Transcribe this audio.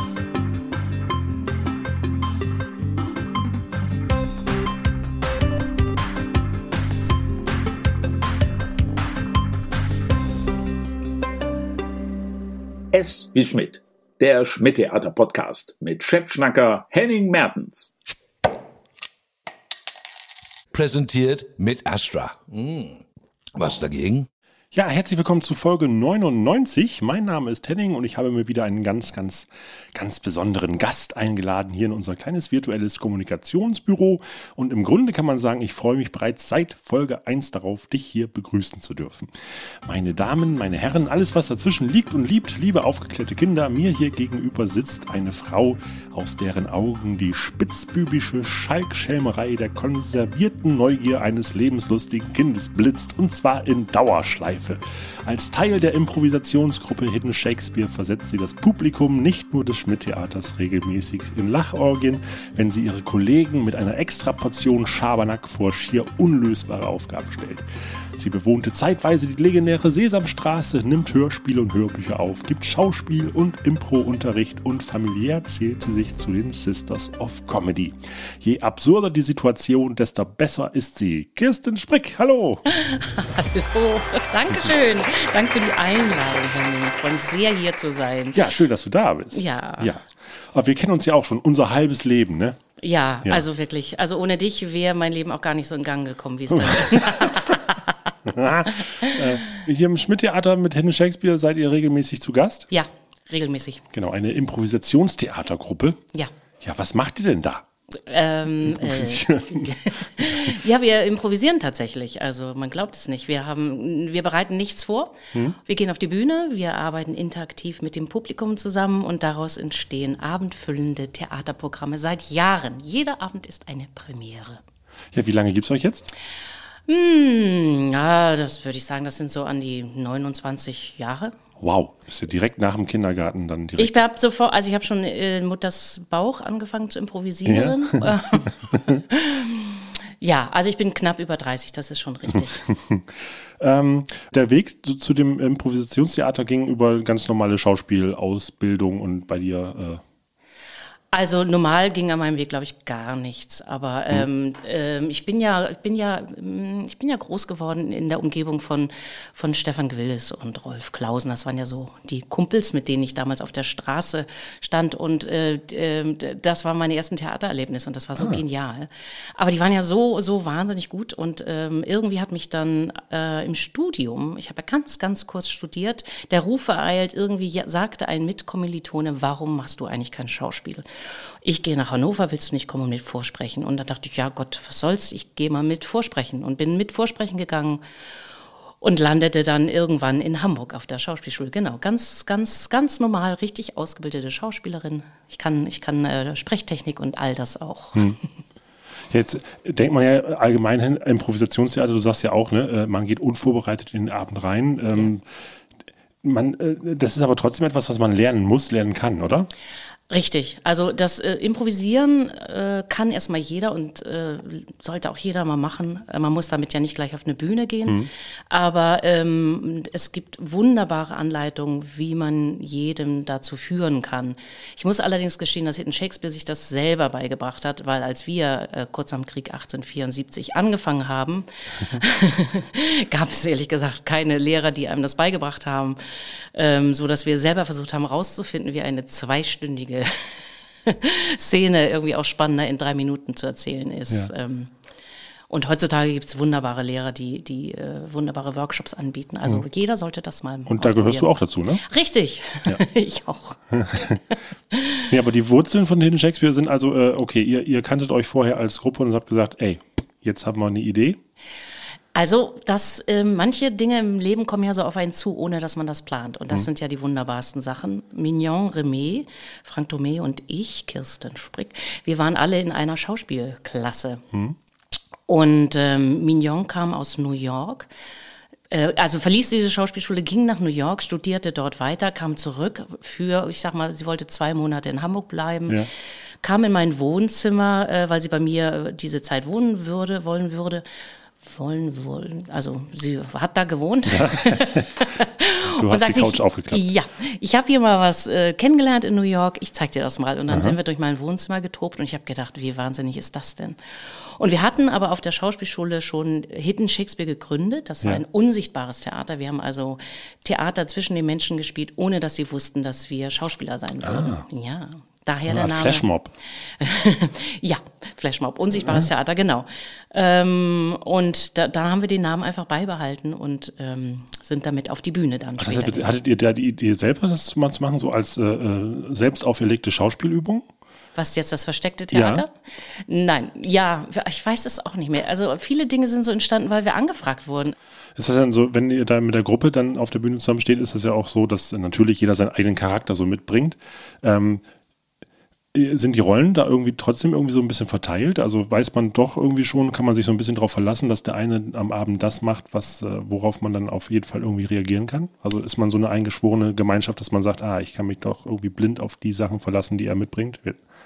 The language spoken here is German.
S wie Schmidt, der Schmidt-Theater-Podcast mit Chefschnacker Henning Mertens. Präsentiert mit Astra. Hm. Was dagegen? Ja, herzlich willkommen zu Folge 99. Mein Name ist Henning und ich habe mir wieder einen ganz, ganz, ganz besonderen Gast eingeladen hier in unser kleines virtuelles Kommunikationsbüro. Und im Grunde kann man sagen, ich freue mich bereits seit Folge 1 darauf, dich hier begrüßen zu dürfen. Meine Damen, meine Herren, alles was dazwischen liegt und liebt, liebe aufgeklärte Kinder, mir hier gegenüber sitzt eine Frau, aus deren Augen die spitzbübische Schalkschelmerei der konservierten Neugier eines lebenslustigen Kindes blitzt und zwar in Dauerschleife. Hilfe. Als Teil der Improvisationsgruppe Hidden Shakespeare versetzt sie das Publikum nicht nur des Schmidt-Theaters regelmäßig in Lachorgien, wenn sie ihre Kollegen mit einer extra Portion Schabernack vor schier unlösbare Aufgaben stellt. Sie bewohnte zeitweise die legendäre Sesamstraße, nimmt Hörspiele und Hörbücher auf, gibt Schauspiel- und Impro-Unterricht und familiär zählt sie sich zu den Sisters of Comedy. Je absurder die Situation, desto besser ist sie. Kirsten Sprick, hallo! hallo, Dankeschön. Danke für die Einladung. Ich freue mich sehr, hier zu sein. Ja, schön, dass du da bist. Ja. Ja. Aber wir kennen uns ja auch schon unser halbes Leben, ne? Ja, ja. also wirklich. Also ohne dich wäre mein Leben auch gar nicht so in Gang gekommen, wie es da ist. äh, hier im Schmidt-Theater mit Henry Shakespeare seid ihr regelmäßig zu Gast? Ja, regelmäßig. Genau, eine Improvisationstheatergruppe. Ja. Ja, was macht ihr denn da? Ähm, äh, ja, wir improvisieren tatsächlich. Also man glaubt es nicht. Wir haben, wir bereiten nichts vor. Hm? Wir gehen auf die Bühne, wir arbeiten interaktiv mit dem Publikum zusammen und daraus entstehen abendfüllende Theaterprogramme seit Jahren. Jeder Abend ist eine Premiere. Ja, wie lange gibt es euch jetzt? Hm, ja, das würde ich sagen, das sind so an die 29 Jahre. Wow, bist du direkt nach dem Kindergarten dann direkt? Ich habe sofort, also ich habe schon in Mutters Bauch angefangen zu improvisieren. Ja. ja, also ich bin knapp über 30, das ist schon richtig. ähm, der Weg zu, dem Improvisationstheater ging über ganz normale Schauspielausbildung und bei dir äh also normal ging an meinem Weg, glaube ich, gar nichts. Aber hm. ähm, äh, ich bin ja, ich bin ja, mm, ich bin ja groß geworden in der Umgebung von von Stefan Gwillis und Rolf Klausen. Das waren ja so die Kumpels, mit denen ich damals auf der Straße stand. Und äh, äh, das waren meine ersten Theatererlebnisse und das war so ah. genial. Aber die waren ja so so wahnsinnig gut und ähm, irgendwie hat mich dann äh, im Studium, ich habe ja ganz ganz kurz studiert, der Ruf ereilt. Irgendwie sagte ein Mitkommilitone, warum machst du eigentlich kein Schauspiel? Ich gehe nach Hannover, willst du nicht kommen und mit vorsprechen? Und da dachte ich, ja Gott, was soll's, ich gehe mal mit vorsprechen und bin mit vorsprechen gegangen und landete dann irgendwann in Hamburg auf der Schauspielschule. Genau, ganz, ganz, ganz normal, richtig ausgebildete Schauspielerin. Ich kann, ich kann äh, Sprechtechnik und all das auch. Hm. Jetzt denkt man ja allgemein hin, Improvisationstheater, du sagst ja auch, ne, äh, man geht unvorbereitet in den Abend rein. Ähm, ja. man, äh, das ist aber trotzdem etwas, was man lernen muss, lernen kann, oder? Richtig. Also das äh, Improvisieren äh, kann erstmal jeder und äh, sollte auch jeder mal machen. Äh, man muss damit ja nicht gleich auf eine Bühne gehen. Mhm. Aber ähm, es gibt wunderbare Anleitungen, wie man jedem dazu führen kann. Ich muss allerdings gestehen, dass Hidden Shakespeare sich das selber beigebracht hat, weil als wir äh, kurz am Krieg 1874 angefangen haben, gab es ehrlich gesagt keine Lehrer, die einem das beigebracht haben, ähm, so dass wir selber versucht haben herauszufinden, wie eine zweistündige einzige Szene irgendwie auch spannender in drei Minuten zu erzählen ist. Ja. Ähm, und heutzutage gibt es wunderbare Lehrer, die, die äh, wunderbare Workshops anbieten. Also mhm. jeder sollte das mal Und da gehörst du auch dazu, ne? Richtig, ja. ich auch. ja, aber die Wurzeln von Hidden Shakespeare sind also, äh, okay, ihr, ihr kanntet euch vorher als Gruppe und habt gesagt, ey, jetzt haben wir eine Idee. Also, dass äh, manche Dinge im Leben kommen ja so auf einen zu, ohne dass man das plant. Und das mhm. sind ja die wunderbarsten Sachen. Mignon Remé, Frank Thomé und ich, Kirsten Sprick, wir waren alle in einer Schauspielklasse. Mhm. Und ähm, Mignon kam aus New York Äh, also verließ diese Schauspielschule, ging nach New York, studierte dort weiter, kam zurück für, ich sag mal, sie wollte zwei Monate in Hamburg bleiben. Ja. Kam in mein Wohnzimmer, äh, weil sie bei mir diese Zeit wohnen würde, wollen würde wollen, wollen. Also sie hat da gewohnt. Ja. du hast die Couch ich, aufgeklappt. Ja, ich habe hier mal was äh, kennengelernt in New York. Ich zeig dir das mal. Und dann Aha. sind wir durch mein Wohnzimmer getobt und ich habe gedacht, wie wahnsinnig ist das denn? Und wir hatten aber auf der Schauspielschule schon Hidden Shakespeare gegründet. Das war ja. ein unsichtbares Theater. Wir haben also Theater zwischen den Menschen gespielt, ohne dass sie wussten, dass wir Schauspieler sein würden. Ah. Ja, Daher so der Name. Flashmob. ja, Flashmob, unsichtbares ja. Theater, genau. Ähm, und da, da, haben wir den Namen einfach beibehalten und ähm, sind damit auf die Bühne dann. Das hattet, hattet ihr da die Idee selber, das mal zu machen, so als äh, äh, selbst auferlegte Schauspielübung? Was jetzt das versteckte Theater? Ja. Nein, ja, ich weiß es auch nicht mehr. Also viele Dinge sind so entstanden, weil wir angefragt wurden. Ist das dann so, wenn ihr da mit der Gruppe dann auf der Bühne zusammensteht, ist das ja auch so, dass natürlich jeder seinen eigenen Charakter so mitbringt. Ähm, sind die Rollen da irgendwie trotzdem irgendwie so ein bisschen verteilt? Also weiß man doch irgendwie schon, kann man sich so ein bisschen darauf verlassen, dass der eine am Abend das macht, was, äh, worauf man dann auf jeden Fall irgendwie reagieren kann? Also ist man so eine eingeschworene Gemeinschaft, dass man sagt, ah, ich kann mich doch irgendwie blind auf die Sachen verlassen, die er mitbringt?